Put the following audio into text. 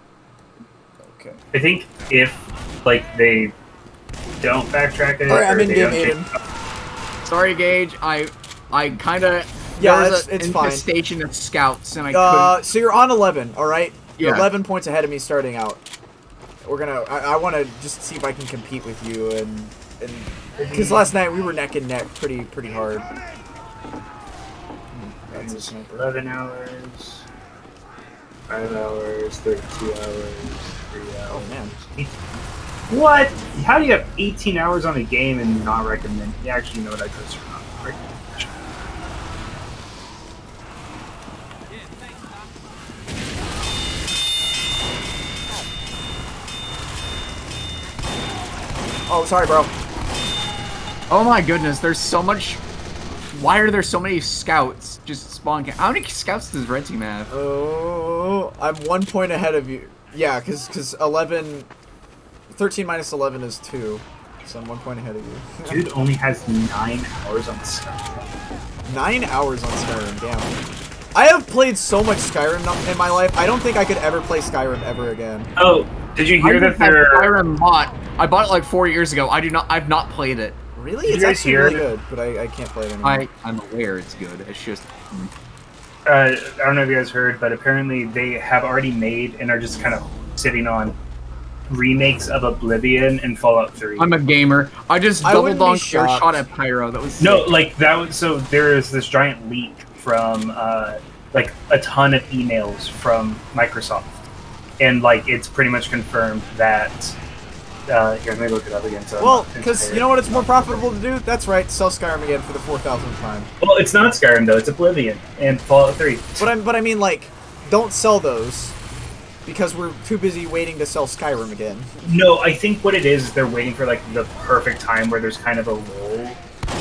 Okay. I think if like they don't backtrack it, All right, I'm or in game, Aiden. change- Sorry, Gage. I I kind of Yeah, there was it's- a it's fine. infestation of scouts, and I Uh, so you're on 11, all right? You're Yeah. 11 points ahead of me starting out. We're gonna. I, I want to just see if I can compete with you and and because last night we were neck and neck pretty pretty hard. That's a sniper. Eleven hours, five hours, thirty-two hours, three oh, hours. Oh man. What? How do you have 18 hours on a game and not recommend? You actually know what I chose or not. Recommendation. Oh, sorry, bro. Oh my goodness, there's so much. Why are there so many scouts just spawn? How many scouts does Red Team have? Oh, I'm one point ahead of you. Yeah, because because 11, 13 minus 11 is two, so I'm one point ahead of you. Dude only has nine hours on Skyrim. Nine hours on Skyrim, damn. I have played so much Skyrim in my life. I don't think I could ever play Skyrim ever again. Oh, did you hear I that just have they're? Skyrim bought. I bought it like four years ago. I do not. I've not played it. Really? Did It's you guys actually hear really good, but I, I can't play it anymore. I I'm aware it's good. It's just Uh, I don't know if you guys heard, but apparently they have already made and are just kind of sitting on remakes of Oblivion and Fallout 3. I'm a gamer. I just I double wouldn't your shot at Pyro. That was No, sick. like that was so there is this giant leak from uh, like a ton of emails from Microsoft, and like it's pretty much confirmed that. Uh, here, let me look it up again. So well, because you know what it's more profitable to do? That's right, sell Skyrim again for the 4,000th time. Well, it's not Skyrim though; it's Oblivion and Fallout 3. But I, but I mean, like, don't sell those because we're too busy waiting to sell Skyrim again. No, I think what it is is they're waiting for like the perfect time where there's kind of a lull